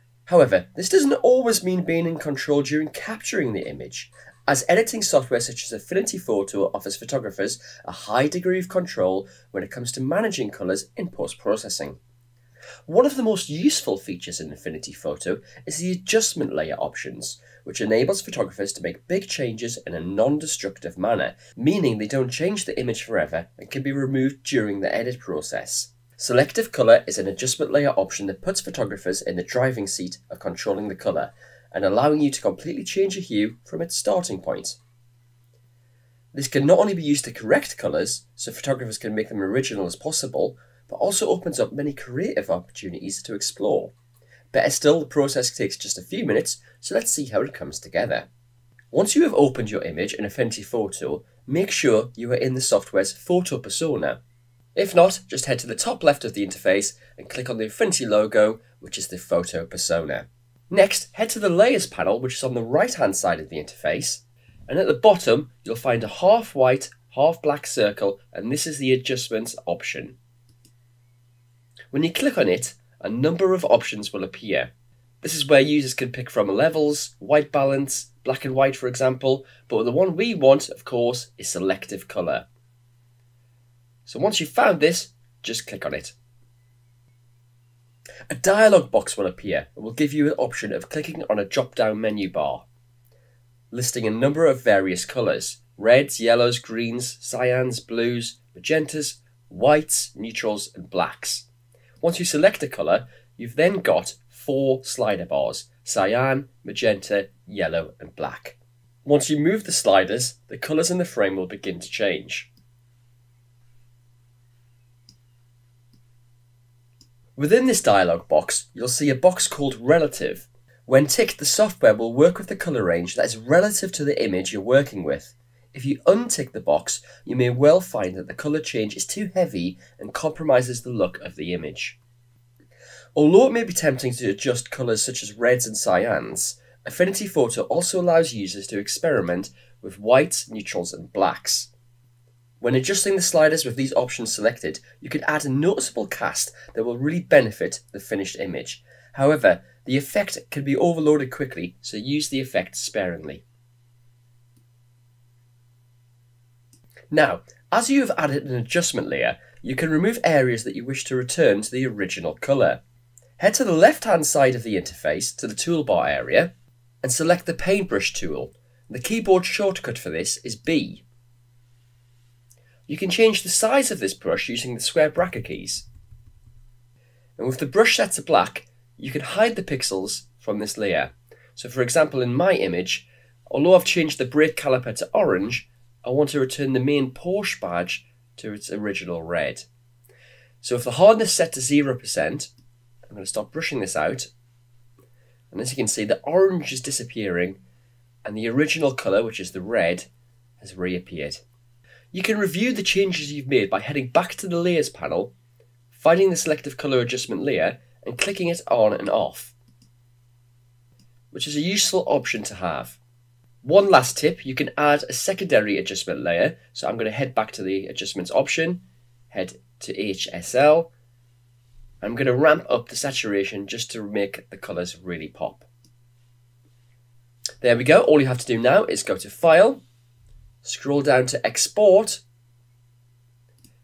However, this doesn't always mean being in control during capturing the image, as editing software such as Affinity Photo offers photographers a high degree of control when it comes to managing colours in post processing. One of the most useful features in Affinity Photo is the adjustment layer options, which enables photographers to make big changes in a non-destructive manner, meaning they don't change the image forever and can be removed during the edit process. Selective colour is an adjustment layer option that puts photographers in the driving seat of controlling the colour and allowing you to completely change a hue from its starting point. This can not only be used to correct colours, so photographers can make them original as possible, but also opens up many creative opportunities to explore. Better still, the process takes just a few minutes, so let's see how it comes together. Once you have opened your image in Affinity Photo, make sure you are in the software's photo persona. If not, just head to the top left of the interface and click on the Affinity logo, which is the photo persona. Next, head to the Layers panel, which is on the right hand side of the interface, and at the bottom, you'll find a half white, half black circle, and this is the Adjustments option. When you click on it, a number of options will appear. This is where users can pick from levels, white balance, black and white for example, but the one we want, of course, is selective colour. So once you've found this, just click on it. A dialog box will appear and will give you an option of clicking on a drop down menu bar, listing a number of various colours reds, yellows, greens, cyans, blues, magentas, whites, neutrals, and blacks. Once you select a colour, you've then got four slider bars cyan, magenta, yellow, and black. Once you move the sliders, the colours in the frame will begin to change. Within this dialog box, you'll see a box called Relative. When ticked, the software will work with the colour range that is relative to the image you're working with. If you untick the box, you may well find that the colour change is too heavy and compromises the look of the image. Although it may be tempting to adjust colours such as reds and cyans, Affinity Photo also allows users to experiment with whites, neutrals and blacks. When adjusting the sliders with these options selected, you can add a noticeable cast that will really benefit the finished image. However, the effect can be overloaded quickly, so use the effect sparingly. Now, as you have added an adjustment layer, you can remove areas that you wish to return to the original colour. Head to the left hand side of the interface to the toolbar area and select the paintbrush tool. The keyboard shortcut for this is B. You can change the size of this brush using the square bracket keys. And with the brush set to black, you can hide the pixels from this layer. So for example, in my image, although I've changed the brake caliper to orange, I want to return the main Porsche badge to its original red. So if the hardness set to 0%, I'm going to stop brushing this out. And as you can see, the orange is disappearing and the original colour, which is the red, has reappeared. You can review the changes you've made by heading back to the Layers panel, finding the Selective Colour Adjustment layer and clicking it on and off, which is a useful option to have. One last tip, you can add a secondary adjustment layer. So I'm going to head back to the adjustments option, head to HSL. I'm going to ramp up the saturation just to make the colours really pop. There we go. All you have to do now is go to File, Scroll down to export